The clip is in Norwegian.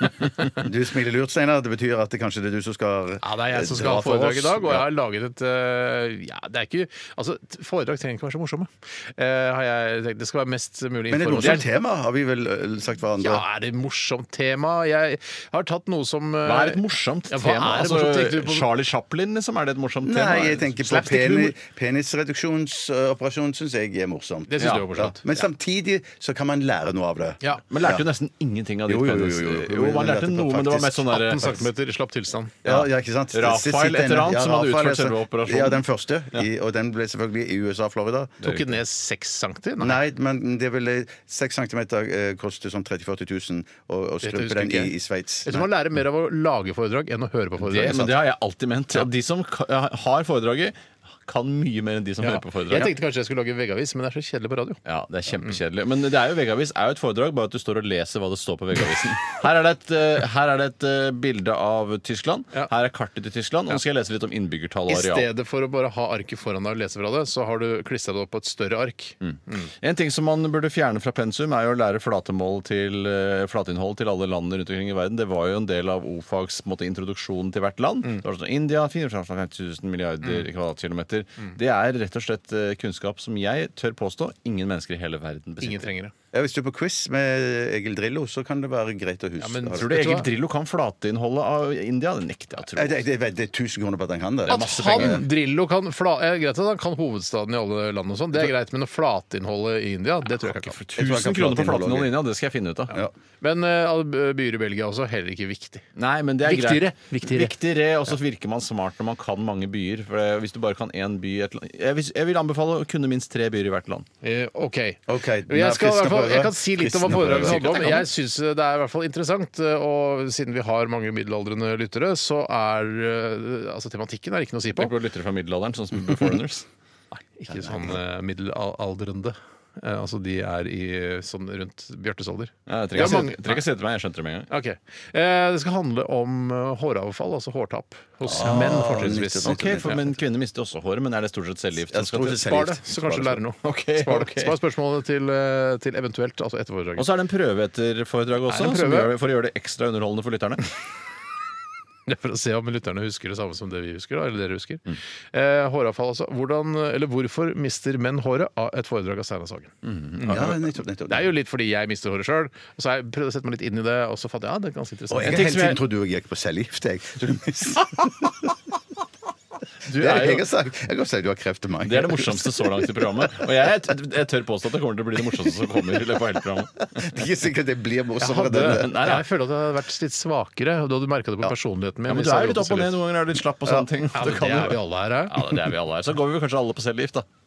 Du smiler lurt, Steinar. Det betyr at det kanskje det er du som skal eh, Ja, det er jeg som dra skal ha for foredrag oss. i dag, og jeg Ja. har laget et eh, Ja, det er ikke Altså, t- foredrag trenger ikke være så morsomme. Eh, har jeg tenkt. Det skal være mest mulig Men et morsomt informasjon. tema har vi vel eh, sagt hverandre. Ja, er det morsomt tema? Jeg har tatt noe som eh, Hva er et morsomt Ja, hva tema? er et Altså, morsomt tema? Charlie Chaplin, liksom? Er det et morsomt tema? Nei, jeg tenker på Slapstick humor. peni, penisreduksjonsoperasjon syns jeg er morsomt. Det syns Ja, du er morsomt. Men samtidig så kan man lære noe av det. Ja. Men lærte jo nesten ingenting av ditt Jo, jo, jo, penis. jo, jo. man lærte Lærte på noe, men det var faktisk mest sånn 18 derre cm Eh, slapp tilstand. Ja, ja, ikke sant? Rafael Det sitter et eller en- annet som hadde Rafael, utført selve altså. operasjonen. Ja, den første. I, og den ble selvfølgelig i USA og Florida. Tok den ned 6 cm? Nei. Nei, men det ville 6 cm eh, koste sånn 30 000-40 000 å- å strømpe husker den ikke jeg. i, i Sveits. Jeg tror man lærer mer av å lage foredrag enn å høre på det, foredrag. men det har jeg alltid ment. At de som ka- har foredraget kan mye mer enn de som Ja. hører på Jeg foredrag. tenkte kanskje jeg skulle lage veggavis, men det er så kjedelig på radio. Ja, det er kjempekjedelig. Men det er jo veggavis er jo et foredrag, bare at du står og leser hva det står på veggavisen. Her er det et, eh, her er det et eh, bilde av Tyskland. Ja. Her er kartet til Tyskland. Og nå skal jeg lese litt om innbyggertall I og areal. stedet for å bare ha arket foran deg og lese fra det, så har du klistra det opp på et større ark. Mm. En ting som man burde fjerne fra pensum, er jo å lære flatemål til, eh, flateinnhold til alle landene rundt omkring i verden. Det var jo en del av O-fags på en måte, introduksjon til hvert Mm. land. Det var sånn India 450 000 milliarder kvadratkilometer. Mm. Det er rett og slett eh, kunnskap som jeg tør påstå ingen mennesker i hele verden Ingen besitter. trenger det. Ja, hvis du er på quiz med Egil Drillo, så kan det være greit å huske. Ja, men Har du- Tror du Vet du Egil hva? Drillo kan flateinnholdet av India? Det nekter jeg å Nei, tro. det, det, det, er tusen kroner på at han kan det. At han, Drillo, kan, fla, eh, greit at han kan hovedstaden i alle land og sånn, det er greit, men å flateinnholdet i India, det tror jeg ikke han kan. Jeg tror han kan 1000 kroner flateinnholdet. på flateinnholdet i India, det skal jeg finne ut av. Men eh, alle byer i Belgia også, heller ikke viktig. Nei, men det er Viktigere. greit. Viktigere. og så virker man smart når man kan mange byer. For det- hvis du bare kan én by i et land jeg, vil- jeg vil anbefale å kunne minst tre byer i hvert land. Eh, OK. Ok, den er jeg, skal, i hvert fall, fristende jeg på kan si litt om hva Fristende på foredraget øret. handler om. Jeg syns det er i hvert fall interessant, eh, og siden vi har mange middelaldrende lyttere, så er eh, altså tematikken er ikke noe å si på. Tenk på lyttere fra middelalderen, sånn som Foreigners. Ikke sånn eh, middelaldrende. Eh, altså de er i eh, sånn rundt Bjartes alder. Ja, Det er Jeg trenger ikke si mange- det- trenger ikke si det til meg, jeg skjønte det med en gang. Ok. Eh, det skal handle om eh, håravfall, altså hårtap, hos menn fortrinnsvis. nyttig, Ah, Ok, for, men Kvinner mister også håret, men er det stort sett cellegift som Jeg skal tror til? det er Spar cellegift. det, så kanskje du lærer noe. Ok, Spar, ok. det. Spar spørsmålene til, eh, til eventuelt, altså etter Og foredraget. så er det en prøve etter foredraget også, Er det en som prøve? gjør, for å gjøre det ekstra underholdende for lytterne. Det er For å se om lytterne husker det samme som det vi husker. Da, eller dere husker. Mm. Eh, håravfall, altså. Hvordan, eller hvorfor mister menn håret? Av et foredrag av Steinar Sagen. Mm. Ja, nettopp, nettopp. Det er jo litt fordi jeg mister håret sjøl, og så har jeg prøvd å sette meg litt inn i det, og så fant jeg ja, det er ganske Og interessant. jeg har En ting hele som jeg- tiden trodd du gikk på cellegift, jeg. Så du mister- Du Det er det er jeg jo har sagt. Jeg har sagt du har kreft til meg. det er det morsomste så langt i programmet. Og jeg, jeg tør påstå at det kommer til å bli det morsomste som kommer. i løpet av hele programmet Det er ikke sikkert det blir Jeg, morsommere. hadde, denne. Nei, nei. jeg føler at jeg hadde vært litt svakere, og du hadde merka det på personligheten min. Ja, men hvis Du er jeg jo litt hadde opp og ned, gått noen ganger er du litt slapp og sånne ting. Ja, Det men kan det er jo- vi alle her, er. Ja, det er vi alle her. Så går vi kanskje alle på cellegift, da.